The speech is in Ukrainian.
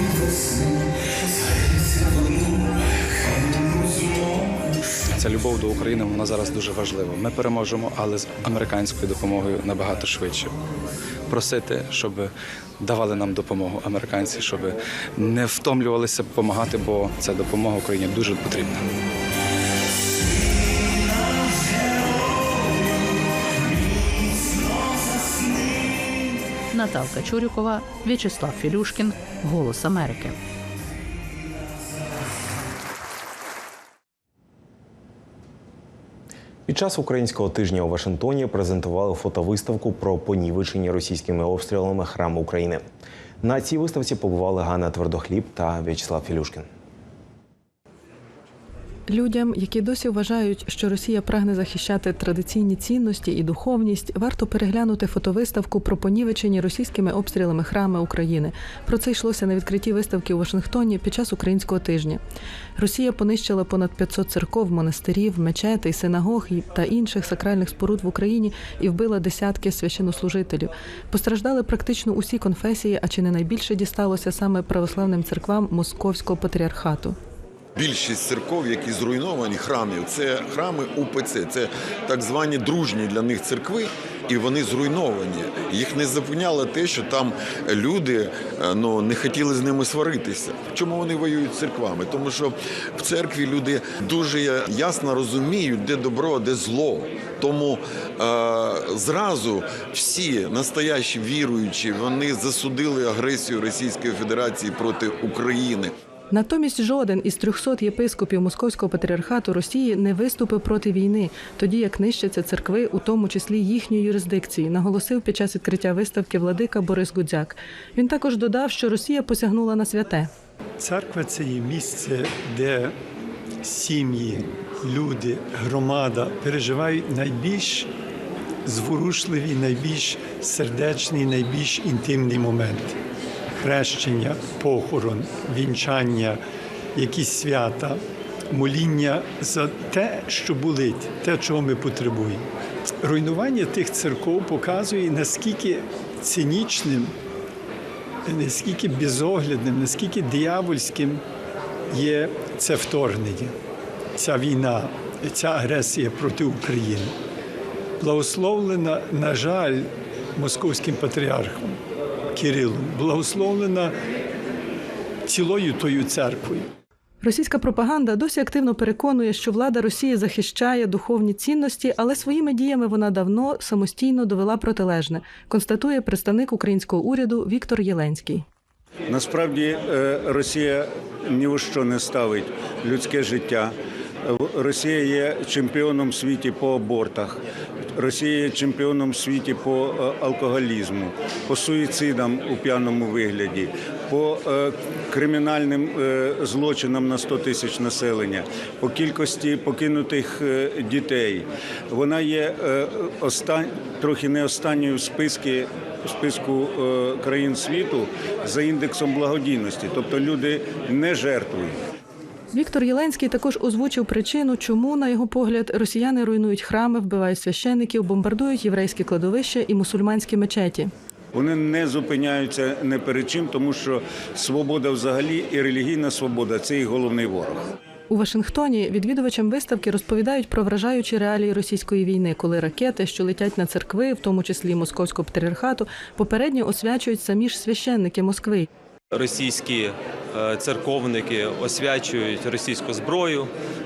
Ця любов до України вона зараз дуже важлива. Ми переможемо, але з американською допомогою набагато швидше. Просити, щоб давали нам допомогу американці, щоб не втомлювалися допомагати, бо ця допомога Україні дуже потрібна. Наталка Чурюкова, В'ячеслав Філюшкін, Голос Америки. Під час українського тижня у Вашингтоні презентували фотовиставку про понівечені російськими обстрілами храму України. На цій виставці побували Ганна Твердохліб та В'ячеслав Філюшкін. Людям, які досі вважають, що Росія прагне захищати традиційні цінності і духовність, варто переглянути фотовиставку про понівечені російськими обстрілами храми України. Про це йшлося на відкритті виставки у Вашингтоні під час українського тижня. Росія понищила понад 500 церков, монастирів, мечетей, синагог та інших сакральних споруд в Україні і вбила десятки священнослужителів. Постраждали практично усі конфесії, а чи не найбільше дісталося саме православним церквам Московського патріархату. Більшість церков, які зруйновані храмів, це храми УПЦ, це так звані дружні для них церкви, і вони зруйновані. Їх не зупиняло те, що там люди е, ну, не хотіли з ними сваритися. Чому вони воюють з церквами? Тому що в церкві люди дуже ясно розуміють, де добро, де зло. Тому е, зразу всі настоящі віруючі вони засудили агресію Російської Федерації проти України. Натомість жоден із 300 єпископів Московського патріархату Росії не виступив проти війни, тоді як нищаться церкви, у тому числі їхньої юрисдикції, наголосив під час відкриття виставки владика Борис Гудзяк. Він також додав, що Росія посягнула на святе. Церква це є місце, де сім'ї, люди, громада переживають найбільш зворушливі, найбільш сердечний, найбільш інтимний момент. Хрещення, похорон, вінчання, якісь свята, моління за те, що болить, те, чого ми потребуємо. Руйнування тих церков показує, наскільки цинічним наскільки безоглядним, наскільки диявольським є це вторгнення, ця війна, ця агресія проти України. Благословлена, на жаль, московським патріархом Кирилом, благословлена цілою тою церквою. Російська пропаганда досі активно переконує, що влада Росії захищає духовні цінності, але своїми діями вона давно самостійно довела протилежне, констатує представник українського уряду Віктор Єленський. Насправді е, Росія ні у що не ставить людське життя. Росія є чемпіоном в світі по абортах. Росія є чемпіоном в світі по е, алкоголізму, по суїцидам у п'яному вигляді, по е, кримінальним е, злочинам на 100 тисяч населення, по кількості покинутих дітей. Вона є остан... трохи не останньою в списку е, країн світу за індексом благодійності, тобто люди не жертвують. Віктор Єленський також озвучив причину, чому, на його погляд, росіяни руйнують храми, вбивають священників, бомбардують єврейські кладовища і мусульманські мечеті. Вони не зупиняються не перед чим, тому що свобода взагалі і релігійна свобода це їх головний ворог. У Вашингтоні відвідувачам виставки розповідають про вражаючі реалії російської війни, коли ракети, що летять на церкви, в тому числі московського патріархату, попередньо освячують самі ж священники Москви. Російські е, церковники освячують російську зброю,